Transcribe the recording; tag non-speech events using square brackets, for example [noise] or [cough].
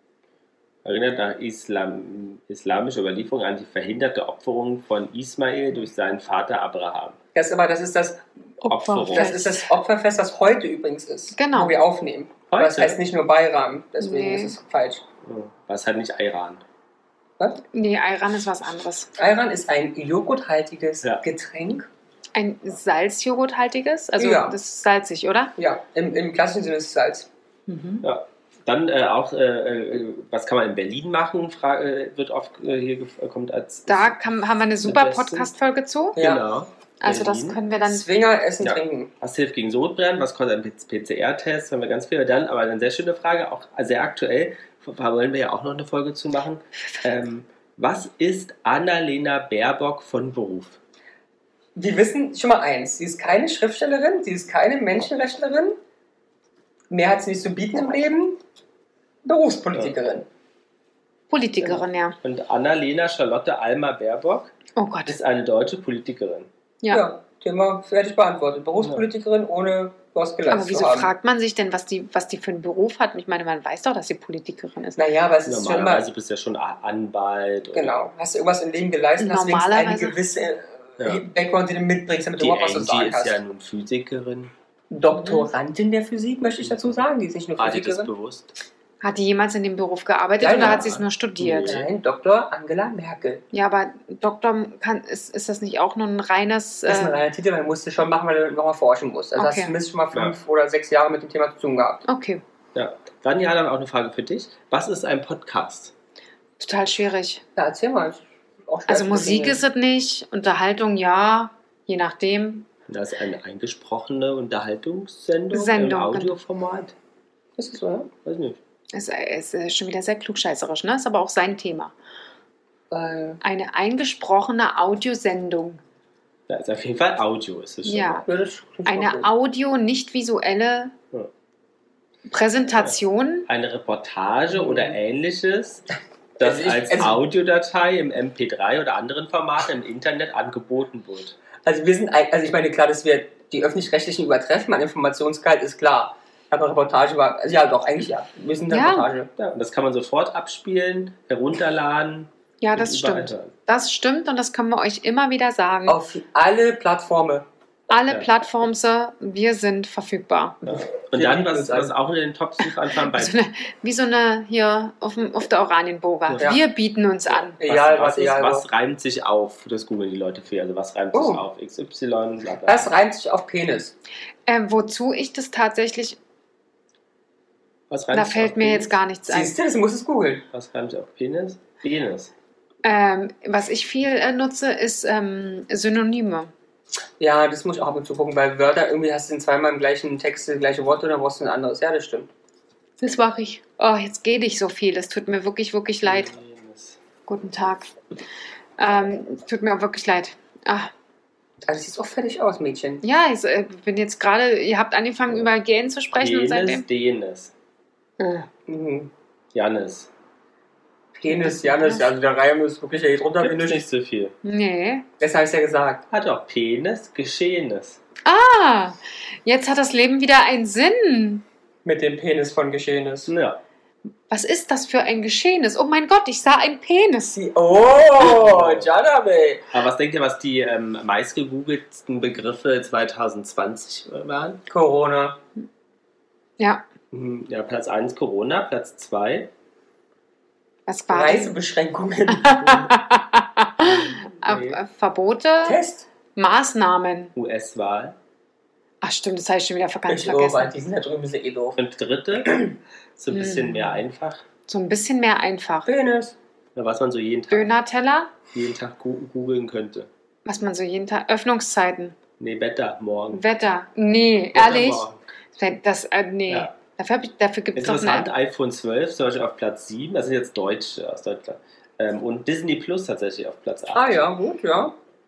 Erinnert nach Islam, islamischer Überlieferung an die verhinderte Opferung von Ismael durch seinen Vater Abraham. Das ist aber das ist das, Opferung. das ist das Opferfest, das heute übrigens ist, Genau. wo wir aufnehmen. Aber das Heute? Oh, heißt nicht nur Bayram, deswegen Nee. ist es falsch. Was hat nicht Iran? Was? nee, Ayran ist was anderes. Ayran ist ein joghurthaltiges Ja. Getränk. Ein Salzjoghurthaltiges, also Ja. das ist salzig, oder? Ja, im, im klassischen Sinne ist es Salz. Mhm. Dann äh, auch, äh, äh, was kann man in Berlin machen, fra- äh, wird oft äh, hier gef- kommt als. Da kann, haben wir eine super Beste. Podcast-Folge zu. Ja. Genau. Also das Berlin. können wir dann. Zwinger, Essen, Ja. Trinken. Was hilft gegen Sodbrennen? Was kostet ein PCR-Test? Haben wir ganz viele. Dann, aber eine sehr schöne Frage, auch sehr aktuell. Da wollen wir ja auch noch eine Folge [laughs] zu machen. Ähm, was ist Annalena Baerbock von Beruf? Wir wissen schon mal eins, sie ist keine Schriftstellerin, sie ist keine Menschenrechtlerin, mehr hat sie nicht zu bieten im Leben, Berufspolitikerin. Politikerin, ja. Und Annalena Charlotte Alma Baerbock Oh Gott. ist eine deutsche Politikerin. Ja. Thema fertig beantwortet. Berufspolitikerin ohne was gelernt Aber wieso zu haben. fragt man sich denn, was die, was die für einen Beruf hat? Ich meine, man weiß doch, dass sie Politikerin ist. Naja, aber es ist schon Normalerweise mal, bist du ja schon A- Anwalt. oder- genau, hast du irgendwas im Leben geleistet, hast wenigstens eine Normalerweise- gewisse äh, Ja. Background, die du mitbringst, damit du Die überhaupt was zu Angie sagen ist hast. ja nun Physikerin. Doktorandin der Physik, möchte ich dazu sagen, die ist nicht nur War dir das Physikerin. bewusst? Hat die jemals in dem Beruf gearbeitet Ja, oder ja. hat sie es nur studiert? Nee. Nein, Dr. Angela Merkel. Ja, aber Doktor kann, ist, ist das nicht auch nur ein reines. Das ist ein Äh, reiner Titel, weil man musste schon machen, weil du nochmal forschen musst. Also hast Okay. du mindestens schon mal fünf oder sechs Jahre mit dem Thema zu tun gehabt. okay, Dann ja, dann auch eine Frage für dich. Was ist ein Podcast? total schwierig. Ja, erzähl mal. ist auch schwer Also zu Musik ist definieren. es nicht, Unterhaltung ja, je nachdem. Das ist eine eingesprochene Unterhaltungssendung Sendung, genau. im Audioformat. Ist es so, ja? Weiß nicht. Ist, äh, ist äh, schon wieder sehr klugscheißerisch, ne? Ist aber auch sein Thema. Weil, Eine eingesprochene Audiosendung. Da ist auf jeden Fall Audio, ist es schon. Ja. ja, das klingt schon Eine gut. audio, nicht visuelle Ja. Präsentation. Eine Reportage Mhm. oder ähnliches, das Also [laughs] ich- als also- Audiodatei im MP3 oder anderen Formaten im Internet angeboten wird. Also wir sind, ein- also ich meine, klar, dass wir die öffentlich-rechtlichen übertreffen an Informationsgehalt, ist klar. Aber Reportage war, also ja doch, eigentlich ja. Wir sind eine Ja. Reportage. Ja, und das kann man sofort abspielen, herunterladen. Ja, und das überall stimmt. hören. Das stimmt und das können wir euch immer wieder sagen. Auf alle Plattformen. Alle Ja. Plattformen, Sir, wir sind verfügbar. Und Ja, dann, die was, ist ein- was auch in den Top 5 [laughs] anfangen bei So eine, wie so eine hier auf, dem, auf der Oranienburger. Ja. Wir bieten uns an. Egal was, was, ist, egal was. was reimt sich auf? Das googeln die Leute viel. Also was reimt Oh. sich auf? XY, bla bla. Das reimt sich auf Penis. Ähm, wozu ich das tatsächlich, was da sich fällt auf mir Penis? jetzt gar nichts ein. Siehst du, das musst du es googeln. Was reimt sich auf Penis? Penis. Ähm, was ich viel äh, nutze, ist ähm, Synonyme. Ja, das muss ich auch ab und zu gucken, weil Wörter irgendwie hast du in zweimal im gleichen Text das gleiche Wort und dann brauchst du ein anderes. Ja, das stimmt. Das mache ich. Oh, jetzt gehe ich so viel. Das tut mir wirklich, wirklich leid. Penis. Guten Tag. Ähm, tut mir auch wirklich leid. Ah, Also sieht auch fertig aus, Mädchen. ja, ich äh, bin jetzt gerade, ihr habt angefangen über Gähnen zu sprechen und seitdem. Penis, Denis. Äh. Mhm. Janis. Penis, Janis, also der Reim ist wirklich hier drunter Gibt's genügt. nicht so viel. Nee. Das habe ich ja gesagt. Hat auch Penis, Geschehenes. Ah, jetzt hat das Leben wieder einen Sinn. Mit dem Penis von Geschehenes. Ja. Was ist das für ein Geschehenes? Oh mein Gott, ich sah einen Penis. Sie- Oh, Janabe. Aber was denkt ihr, was die ähm, meistgegoogelten Begriffe 2020 waren? Corona. Ja, Mhm, Ja, Platz 1 Corona, [laughs] Platz 2 was war das? Reisebeschränkungen. [laughs] Äh, äh, Verbote, Test. Maßnahmen. US-Wahl. Ach stimmt, das habe ich schon wieder ganz Ich glaube, vergessen. oh, die sind da drüben sehr eh doof. Und dritte, so ein bisschen Mhm. mehr einfach. So ein bisschen mehr einfach. Penis. Na, Was man so jeden Tag, Döner-Teller, jeden Tag goo- googeln könnte. was man so jeden Tag... Öffnungszeiten, Nee, Wetter morgen. Wetter. Nee, Wetter ehrlich? morgen. Das, äh, nee. Ja. Dafür, hab ich- dafür gibt es doch Interessant, eine... iPhone 12 zum Beispiel auf Platz 7, das sind Ah, jetzt Deutsche aus Deutschland. Ähm, und Disney Plus tatsächlich auf Platz 8. Ah ja, gut, ja.